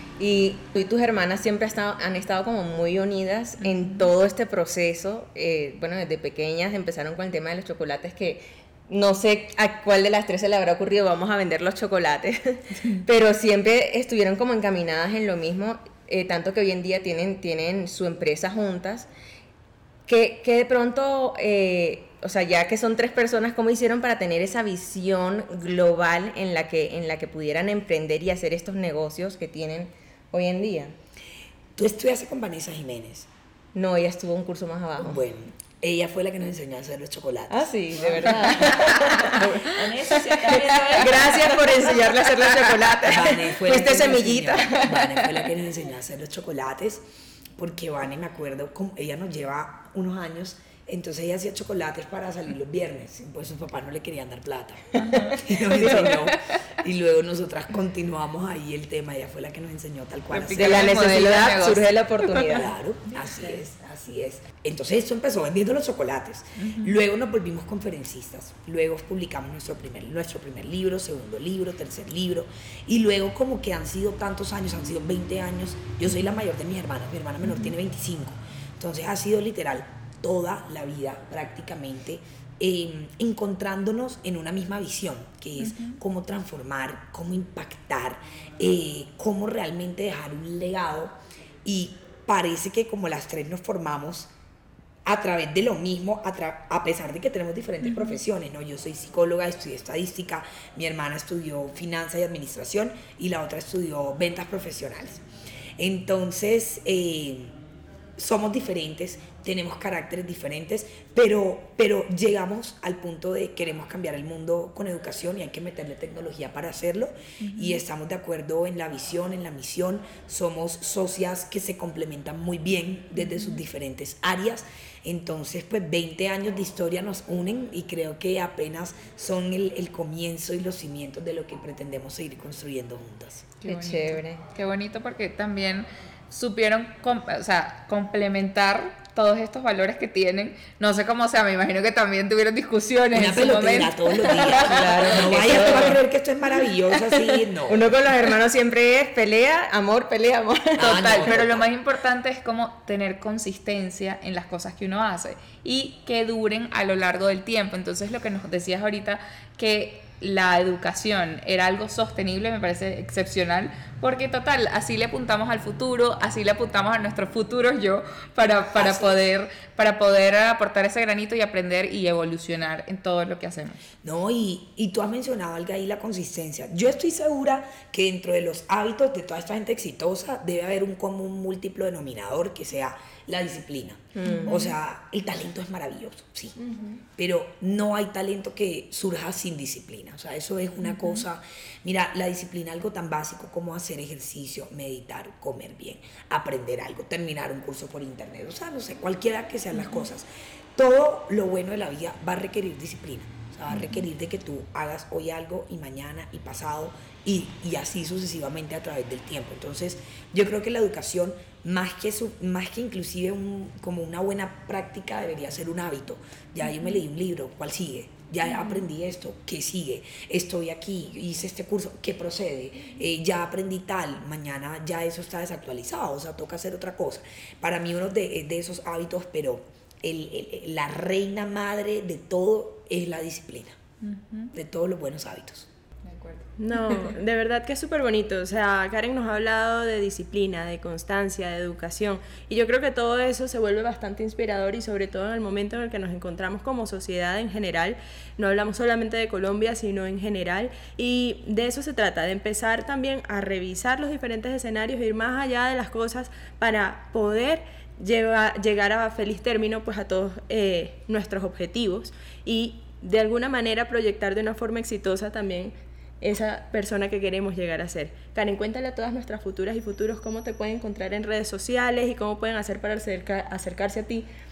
Y tú y tus hermanas siempre han estado, han estado como muy unidas en todo este proceso. Eh, bueno, desde pequeñas empezaron con el tema de los chocolates que no sé a cuál de las tres se le habrá ocurrido, vamos a vender los chocolates, pero siempre estuvieron como encaminadas en lo mismo eh, tanto que hoy en día tienen, tienen su empresa juntas, que, que de pronto, eh, o sea, ya que son tres personas, ¿cómo hicieron para tener esa visión global en la, que, en la que pudieran emprender y hacer estos negocios que tienen hoy en día? Tú estudiaste con Vanessa Jiménez. No, ella estuvo un curso más abajo. Bueno, ella fue la que nos enseñó a hacer los chocolates. Ah, sí, de verdad. Gracias por enseñarle a hacer los chocolates. Vane fue la Fuiste semillita. Vane fue la que nos enseñó a hacer los chocolates, porque Vane, me acuerdo, como ella nos lleva unos años, entonces ella hacía chocolates para salir los viernes, pues sus papás no le querían dar plata. Y nos enseñó. Y luego nosotras continuamos ahí el tema, ella fue la que nos enseñó tal cual. hacer. De la necesidad surge la oportunidad. Claro, así es, así es. Entonces esto empezó vendiendo los chocolates. Luego nos volvimos conferencistas. Luego publicamos nuestro primer, nuestro primer libro, segundo libro, tercer libro. Y luego como que han sido tantos años, han sido 20 años. Yo soy la mayor de mis hermanas, mi hermana menor tiene 25. Entonces ha sido literal toda la vida prácticamente eh, encontrándonos en una misma visión, que es cómo transformar, cómo impactar, eh, cómo realmente dejar un legado. Y parece que como las tres nos formamos a través de lo mismo, a, a pesar de que tenemos diferentes profesiones, ¿no? Yo soy psicóloga, estudié estadística, mi hermana estudió finanzas y administración y la otra estudió ventas profesionales. Entonces, eh, somos diferentes, tenemos caracteres diferentes, pero, pero llegamos al punto de queremos cambiar el mundo con educación y hay que meterle tecnología para hacerlo. Y estamos de acuerdo en la visión, en la misión. Somos socias que se complementan muy bien desde sus diferentes áreas. Entonces, pues 20 años de historia nos unen y creo que apenas son el, el comienzo y los cimientos de lo que pretendemos seguir construyendo juntas. Qué bonito. chévere. Qué bonito porque también supieron com- o sea, complementar todos estos valores que tienen. No sé cómo sea, me imagino que también tuvieron discusiones Una en su pelotera momento. todos los días. Claro, no a creer que esto es maravilloso así, no. Uno con los hermanos siempre es pelea, amor, pelea, amor. Ah, Total, no, pero total. lo más importante es como tener consistencia en las cosas que uno hace y que duren a lo largo del tiempo. Entonces lo que nos decías ahorita, que la educación era algo sostenible, me parece excepcional, porque total, así le apuntamos al futuro, así le apuntamos a nuestros futuros yo, para, para, Así poder, para poder aportar ese granito y aprender y evolucionar en todo lo que hacemos. No, y, y tú has mencionado algo ahí, la consistencia. Yo estoy segura que dentro de los hábitos de toda esta gente exitosa debe haber un común múltiplo denominador que sea la disciplina. O sea, el talento es maravilloso, sí, pero no hay talento que surja sin disciplina. O sea, eso es una cosa, mira, la disciplina, algo tan básico como hacer ejercicio, meditar, comer bien, aprender algo, terminar un curso por internet, o sea, no sé, cualquiera que sean las cosas. Todo lo bueno de la vida va a requerir disciplina. O O sea, va a requerir de que tú hagas hoy algo y mañana y pasado y, y así sucesivamente a través del tiempo. Entonces, yo creo que la educación, más que, su, más que inclusive un, como una buena práctica, debería ser un hábito. Ya yo me leí un libro, ¿cuál sigue? ya aprendí esto, ¿qué sigue? Estoy aquí, hice este curso, ¿qué procede? Eh, ya aprendí tal, mañana ya eso está desactualizado, o sea, toca hacer otra cosa. Para mí uno de, de esos hábitos, pero el, la reina madre de todo es la disciplina, de todos los buenos hábitos. No, de verdad que es súper bonito. O sea, Karen nos ha hablado de disciplina, de constancia, de educación. Y yo creo que todo eso se vuelve bastante inspirador y sobre todo en el momento en el que nos encontramos como sociedad en general. No hablamos solamente de Colombia, sino en general. Y de eso se trata, de empezar también a revisar los diferentes escenarios, ir más allá de las cosas para poder llegar a feliz término pues a todos eh, nuestros objetivos y de alguna manera proyectar de una forma exitosa también esa persona que queremos llegar a ser. Karen, cuéntale a todas nuestras futuras y futuros cómo te pueden encontrar en redes sociales y cómo pueden hacer para acercarse a ti.